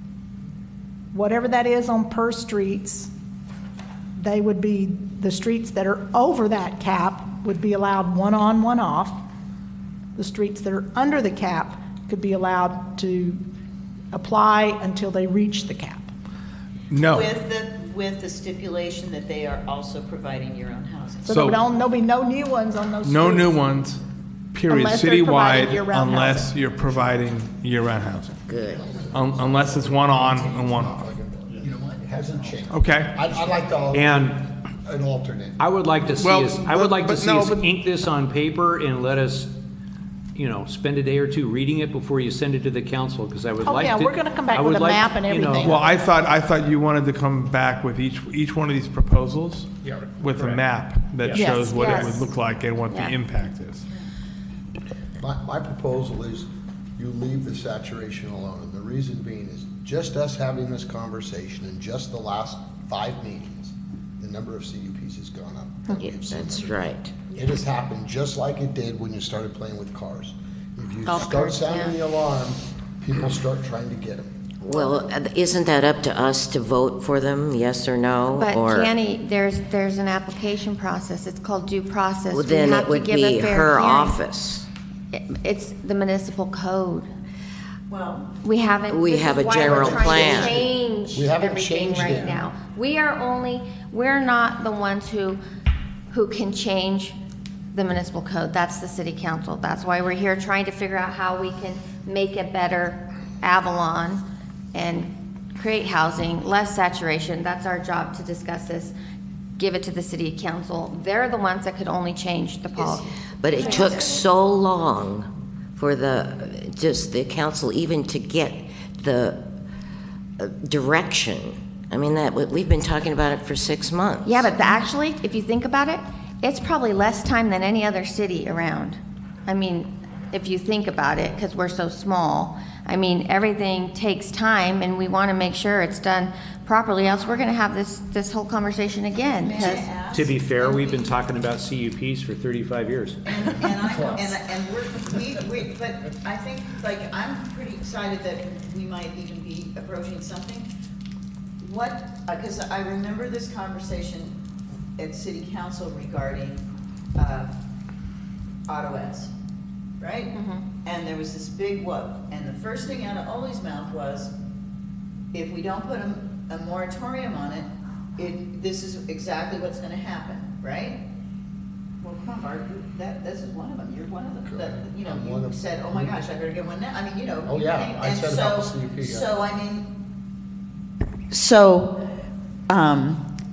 Whatever that is on per streets, they would be, the streets that are over that cap would be allowed one on, one off. The streets that are under the cap could be allowed to apply until they reach the cap. Oh. No, With the, with the stipulation that they are also providing your own housing. So So- there will be no new ones on those streets. no new ones, period, Unless they're providing citywide, year-round unless you're providing year-round housing. Good. Un- Unless it's one on and one off. You know what, it hasn't changed. Okay. I'd, I'd like to, And an alternate. I would like to see Well, us, I would like but- but to see no, us but- ink this on paper and let us, you know, spend a day or two reading it before you send it to the council, because I would Oh, like to. yeah, we're gonna come back I with would a like, map and you know, everything. Well, I thought, I thought you wanted to come back with each, each one of these proposals with a map that Yes, shows what it yes. would look like and what the Yeah. impact is. My, my proposal is you leave the saturation alone, and the reason being is just us having this conversation in just the last five meetings, the number of CUPs has gone up. that we've seen. That's right. It has happened just like it did when you started playing with cars. If you Golf start carts, sounding the yeah. alarm, people start trying to get them. Well, isn't that up to us to vote for them, yes or no? But or- Danny, there's, there's an application process, it's called due process. Well, We Then have it to would give a be fair her hearing. office. It- It's the municipal code. Well. We haven't. We this have is a why we're general trying to plan. Change We haven't everything changed right it. now. We are only, we're not the ones who, who can change the municipal code. That's the city council. That's why we're here, trying to figure out how we can make a better Avalon and create housing, less saturation. That's our job to discuss this. Give it to the city council. They're the ones that could only change the policy. But it took so long for the, just the council even to get the uh, direction. I mean, that, we've been talking about it for six months. Yeah, but the- actually, if you think about it, it's probably less time than any other city around. I mean, if you think about it, because we're so small. I mean, everything takes time, and we want to make sure it's done properly, else we're going to have this, this whole conversation again. 'cause- To be fair, we've been talking about CUPs for 35 years. And I, and, and we're, we, we, but I think, like, I'm pretty excited that we might even be approaching something. What, because I remember this conversation at city council regarding, uh, auto ads, right? And there was this big whoop, and the first thing out of Ollie's mouth was, if we don't put a, a moratorium on it, it, this is exactly what's gonna happen, right? Well, come on, Bart, you- that, this is one of them, you're one of them, that, you I'm one know, you of- said, oh my gosh, I better get one now, I mean, you know. Oh, you yeah, think- I and said about so- the CUP, yeah. So, I mean. So, um,